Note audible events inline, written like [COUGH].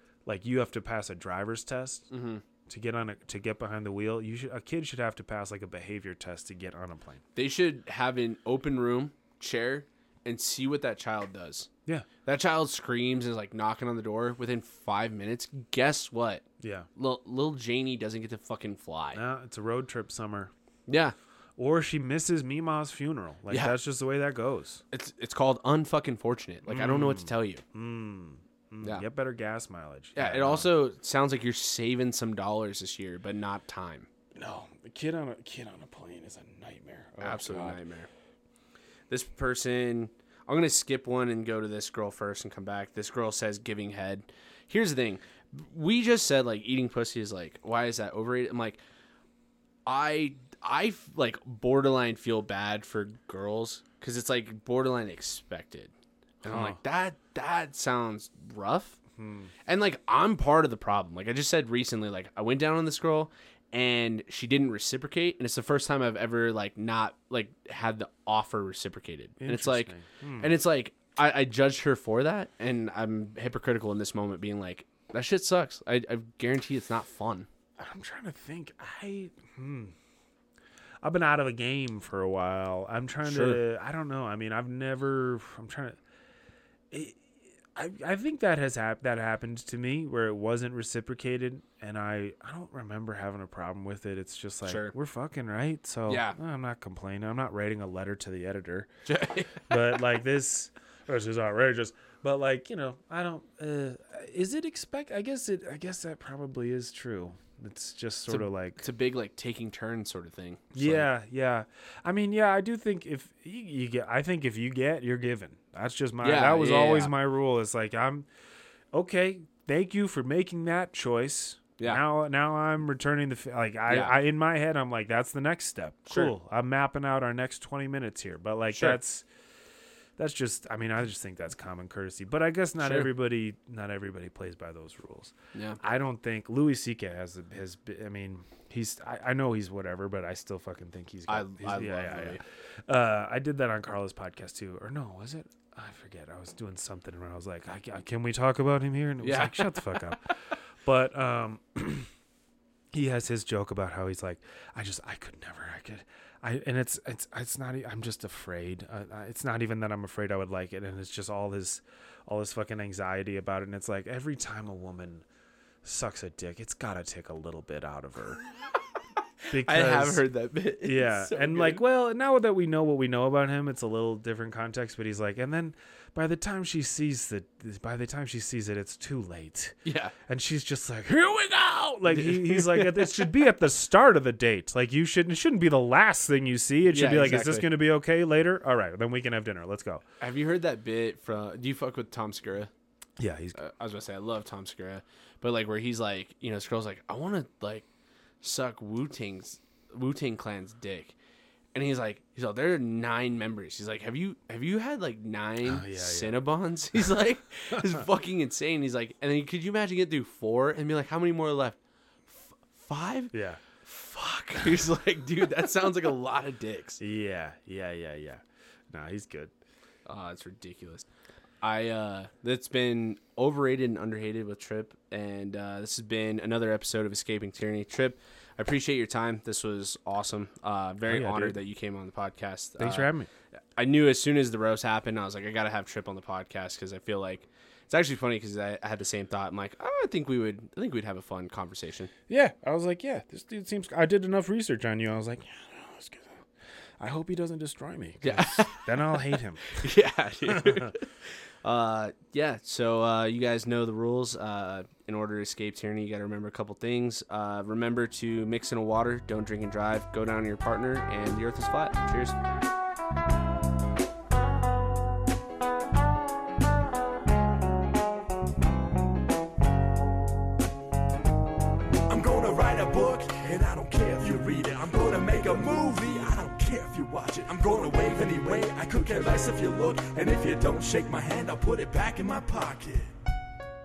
like you have to pass a driver's test to get on a, to get behind the wheel. You should a kid should have to pass like a behavior test to get on a plane. They should have an open room chair and see what that child does. Yeah, That child screams and is like knocking on the door. Within five minutes, guess what? yeah. Lil little Janie doesn't get to fucking fly. Now it's a road trip summer, Yeah, or she misses Mima's funeral. Like Yeah. that's just the way that goes. it's it's called unfucking fortunate. Like I don't know what to tell you. Yeah. Get better gas mileage. Yeah, it no. also sounds like you're saving some dollars this year, but not time. No, a kid on a kid on a plane is a nightmare. Oh, Absolute God. nightmare. This person, I'm gonna skip one and go to this girl first and come back. This girl says giving head. Here's the thing, we just said like eating pussy is like why is that overrated? I'm like, I I like borderline feel bad for girls because it's like borderline expected, and I'm like that that sounds rough. Hmm. And like I'm part of the problem. Like I just said recently, like I went down on this girl and she didn't reciprocate and it's the first time I've ever like not like had the offer reciprocated. And it's like Hmm. and it's like I, I judged her for that and I'm hypocritical in this moment being like, that shit sucks. I, I guarantee it's not fun. I'm trying to think. I hmm. I've been out of the game for a while. I'm trying Sure. to. I don't know. I mean, I've never. I'm trying to. I, I think that has hap- that happened to me where it wasn't reciprocated and I, I don't remember having a problem with it. It's just like Sure. we're fucking right. So Yeah. I'm not complaining. I'm not writing a letter to the editor. but like this this is outrageous. But like, you know, I don't uh, is it expect I guess it I guess that probably is true. It's just sort of like It's a big like taking turns sort of thing. It's like, yeah, yeah. I mean, yeah, I do think if you, you get, I think if you get, you're given. That's just my. Yeah, that was yeah, always yeah. my rule. It's like I'm okay. Thank you for making that choice. Yeah. Now, now I'm returning the f- like I, Yeah. I in my head I'm like that's the next step. Sure. Cool. I'm mapping out our next 20 minutes here, but like Sure. that's that's just I mean I just think that's common courtesy. But I guess not Sure. everybody not everybody plays by those rules. Yeah. I don't think Louis C.K. has has I mean he's I, I know he's whatever, but I still fucking think he's. I- he's- I love Louis. yeah. Uh, I did that on Carlos' podcast too, or no, was it? I forget. I was doing something where I was like, I, I- "Can we talk about him here?" And it was Yeah. like, "Shut the fuck up." [LAUGHS] But um, he has his joke about how he's like, I just, I could never, I could, I, and it's, it's, it's not, e- I'm just afraid. Uh, uh, it's not even that I'm afraid I would like it. And it's just all his, all his fucking anxiety about it. And it's like every time a woman sucks a dick, it's gotta take a little bit out of her. [LAUGHS] I have Because- heard that bit. [LAUGHS] It's yeah, so and good. like, well, now that we know what we know about him, it's a little different context. But he's like, and then by the time she sees that, by the time she sees it, it's too late. yeah, And she's just like, here we go. [LAUGHS] Like he, he's like, it should be at the start of the date. Like you shouldn't, it shouldn't be the last thing you see. It should Yeah, be like, is this exactly. going to be okay later? All right, then we can have dinner. Let's go. have you heard that bit from? Do you fuck with Tom Segura? Yeah, he's uh, I was gonna say I love Tom Segura, but like where he's like, you know, Skrull's like, I want to like suck Wu Tang's Wu Tang Clan's dick, and he's like, he's like, there are nine members. He's like, have you have you had like nine Oh, yeah. Cinnabons? [LAUGHS] He's like, it's fucking insane. He's like, and then could you imagine get through four and be like, how many more are left? F- five? yeah, Fuck. [LAUGHS] He's like, dude, that sounds like a lot of dicks. yeah, yeah, yeah, yeah. Nah, he's good. Oh, it's ridiculous. I uh that's been overrated and underhated with Trip, and uh, this has been another episode of Escaping Tyranny. Trip, I appreciate your time. This was awesome. Uh, very Oh, yeah, honored dude. that you came on the podcast. Uh, Thanks for having me. I knew as soon as the roast happened, I was like, I gotta have Trip on the podcast because I feel like it's actually funny because I, I had the same thought. I'm like, oh, I think we would, I think we'd have a fun conversation. Yeah, I was like, yeah, this dude seems. I did enough research on you. I was like, yeah, no, it's good. I hope he doesn't destroy me. 'cause then I'll hate him. [LAUGHS] yeah, dude. [LAUGHS] uh, yeah. So uh, you guys know the rules. Uh, in order to escape tyranny, you got to remember a couple things. Uh, remember to mix in a water. Don't drink and drive. Go down to your partner, and the earth is flat. Cheers. I'm gonna write a book, and I don't care if you read it. I'm gonna make a movie, I don't care if you watch it. I'm gonna wave anyway, I could care less if you look. And if you don't shake my hand, I'll put it back in my pocket.